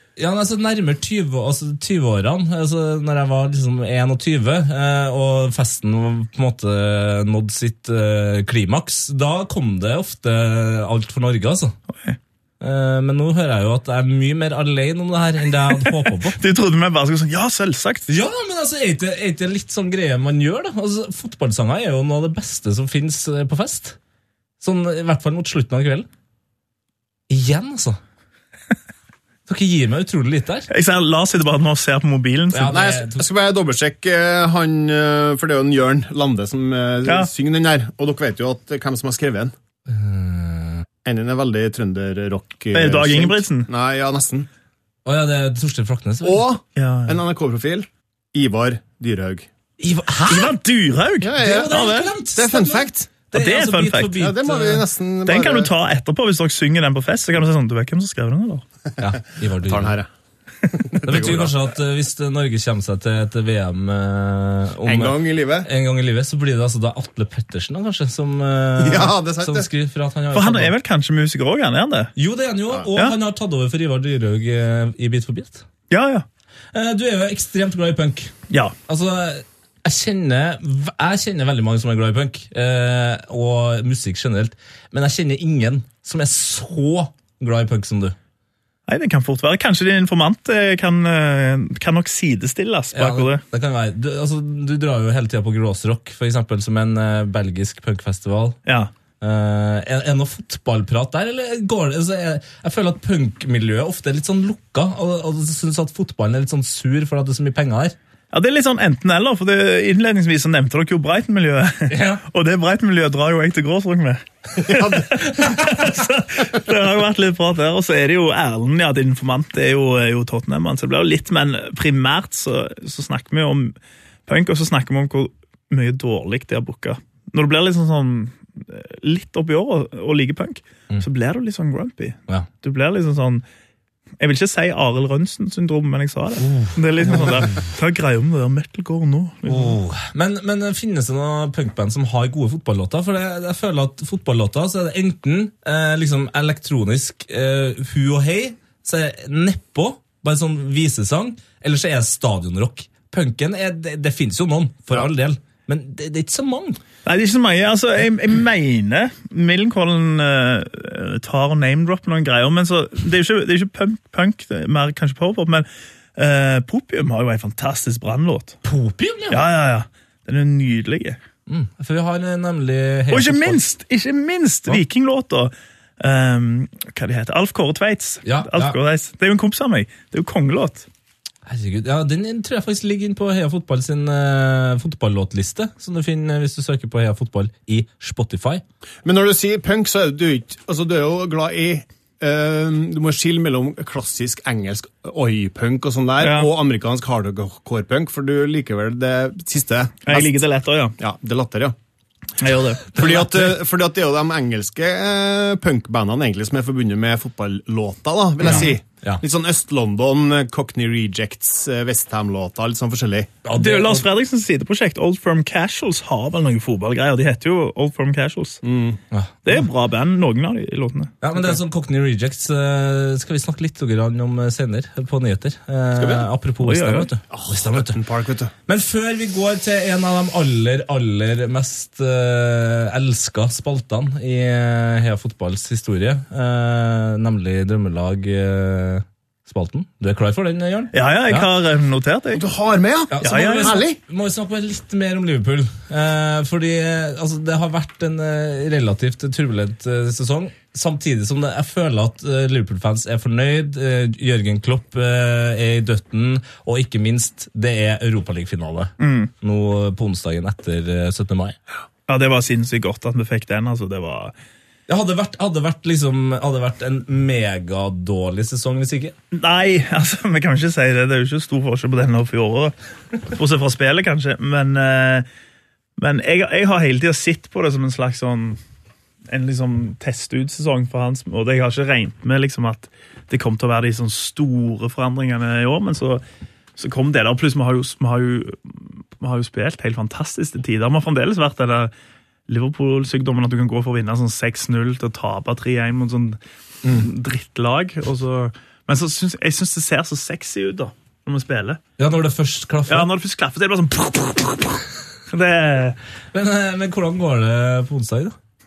Ja, men altså Nærmere 20-årene, altså, 20-årene, altså, når jeg var liksom 21 eh, og festen var på en måte nådd sitt eh, klimaks, da kom det ofte alt for Norge, altså. Eh, men nå hører jeg jo at jeg er mye mer alene om det her enn det jeg hadde håpa på. Du trodde vi bare skulle sånn Ja, selvsagt! Ja, men altså, er ikke er ikke det litt sånn greie man gjør, da? Altså, Fotballsanger er jo noe av det beste som fins på fest. Sånn, I hvert fall mot slutten av kvelden. Igjen, altså. Dere gir meg utrolig litt der. Jeg ser Lars sitter bare nå og ser på mobilen sin. Ja, Nei, det- jeg, sk- jeg skal bare dobbeltsjekke eh, han eh, For det er jo en Jørn Lande som eh, Ja. synger den der. Og dere vet jo at, eh, hvem som har skrevet den. En er veldig trønderrock. eh, Er Eh. det Dag kjent. Ingebrigtsen? Nei, ja, nesten. Å ja, det er Torstein Fraknes. vel? Og Ja, ja. en NRK-profil. Ivar Dyrhaug. Ivar- Hæ?! Ivar Dyrhaug! Ja, Det ja, var det jeg ja, vel. glemte. det er fun fact. Ja, det er fun bit for fact. bit, Ja, det må vi eh, nesten Den kan bare- du ta etterpå hvis dere synger den på fest. så kan du si sånn, du vet hvem som skrev den, eller? Ja, Ivar Ta den Dyrhaug. her, jeg. Det betyr kanskje at eh, hvis eh, Norge kommer seg til et VM eh, om En gang i livet. en gang i livet, så blir det altså da Atle Pettersen da, kanskje, som, eh, Ja, det er sant, som det. skriver for at han har For han er vel kanskje musiker òg, er han det? Jo, det er han jo, og Ja. han har tatt over for Ivar Dyrhaug eh, i Bit for bit. Ja, ja. Eh, Du er jo ekstremt glad i punk. Ja, Altså, jeg kjenner, jeg kjenner veldig mange som er glad i punk, eh, og musikk generelt, men jeg kjenner ingen som er så glad i punk som du. Nei, det kan fort være. Kanskje din informant eh, kan, eh, kan nok sidestilles Ja, bakover det. det, det kan være. Du, altså, du drar jo hele tida på Gråsrock, for eksempel, som en eh, belgisk punkfestival. Ja. Eh, er, er det noe fotballprat der, eller går det altså, jeg, jeg føler at punkmiljøet ofte er litt sånn lukka, og, og syns at fotballen er litt sånn sur for at det er så mye penger her. ja, det er litt sånn enten-eller. for det, Innledningsvis så nevnte dere jo Breiten-miljøet. Ja. Og det Breiten-miljøet drar jo jeg til Gråsrud med. så det har jo vært litt prat der. Og så er det jo Erlend, ja, din informant er jo, er jo Tottenham-mann, så det blir jo litt, men primært så, så snakker vi om punk, og så snakker vi om hvor mye dårlig det er booka. Når du blir liksom sånn eh, litt oppi året og liker punk, så blir du litt sånn grumpy. Ja. Du blir liksom sånn Jeg vil ikke si Arild Rønsen-syndrom, men jeg sa det. Det er liksom sånn der, Hva er greia med det der metalcore nå? Liksom. Oh. Men, men finnes det noen punkband som har gode fotballåter? For jeg, jeg føler at fotballåter så er det enten eh, liksom elektronisk eh, hu og hei, så er det nedpå, bare sånn visesang, eller så er det stadionrock. Punken er, det, det finnes jo noen, for all del, men det, det er ikke så mange. Nei, det er ikke så mange. altså, Jeg, jeg mener Millencolin uh, tar name-drop noen greier, men så, det er jo ikke, det er ikke punk, punk, det er mer kanskje powerpop, men eh, Popium har jo en fantastisk brannlåt. Popium, ja! Ja, ja, ja. Den er nydelig. Mm, for vi har eh, nemlig Og ikke fotball- minst, ikke minst vikinglåta. Um, hva de heter Alf Kåre Tveits. Ja, Alf ja. Kåre Tveits. Det er jo en kompis av meg. Det er jo kongelåt. Herregud, ja, Den tror jeg faktisk ligger inn på Heia Fotball sin eh, fotballåtliste, som du finner hvis du søker på Heia Fotball i Spotify. Men når du sier punk, så er du ikke Altså, du er jo glad i eh, du må skille mellom klassisk engelsk oi-punk og sånn der, Ja. og amerikansk hardcore-punk, for du liker vel det siste. Jeg liker det lettere, ja. Ja, det latter, ja. Jeg gjør det. Fordi at, eh, fordi at det er jo de engelske eh, punkbandene egentlig som er forbundet med fotballåter, da, vil jeg si. Ja. Litt sånn Øst-London, eh, Cockney Rejects, eh, Westham-låter, litt sånn forskjellig. Ja, Det er jo Lars Fredriksens sideprosjekt. Old Firm Casuals har vel noen fotballgreier. De heter jo Old Firm Casuals. Mm. Ja. Det er bra band, noen av de låtene. Ja, men det er sånn Cockney Rejects eh, skal vi snakke litt grann om eh, senere på nyheter. Eh, vi? Apropos Oi, Western, oi, oi. vet du. Western, vet du. Park, vet du. Men før vi går til en av de aller, aller mest uh, elska spaltene i eh, Heia Fotballs historie, eh, nemlig Drømmelag-spalten. du er klar for den, Jørn? Ja, ja, jeg Ja. har eh, notert det. Du har med, ja? Ja, så Ja, ja, må, vi ja. Herlig. snakke, må vi snakke bare litt mer om Liverpool. Eh, fordi eh, altså, det har vært en eh, relativt turbulent eh, sesong. Samtidig som det, jeg føler at eh, Liverpool-fans er fornøyd. Eh, Jørgen Klopp eh, er i døtten. Og ikke minst, det er Europaliga-finale Mm. nå på onsdagen etter eh, 17. mai. Ja, Det var sinnssykt godt at vi fikk den. altså, det var... Det hadde vært, hadde vært, liksom, hadde vært en megadårlig sesong hvis ikke. Nei, altså, vi kan ikke si det. Det er jo ikke stor forskjell på denne og fjoråret. Bortsett fra spillet, kanskje. Men, eh, men jeg, jeg har hele tida sett på det som en slags sånn en liksom test-ut-sesong for hans måte. Jeg har ikke regnet med liksom at det kom til å være de sånn store forandringene i år, men så, så kom det der. Pluss, vi har jo, vi har jo, vi har jo spilt helt fantastisk til tider. Vi har fremdeles vært den der Liverpool-sykdommen at du kan gå for å vinne sånn 6-0 til å tape 3-1 mot sånn drittlag. Og så, men så syns, jeg syns det ser så sexy ut da, når vi spiller. Ja, når det først klaffer. Ja, Når det først klaffer, så er det bare sånn det, Men, eh, men hvordan går det på onsdag, da?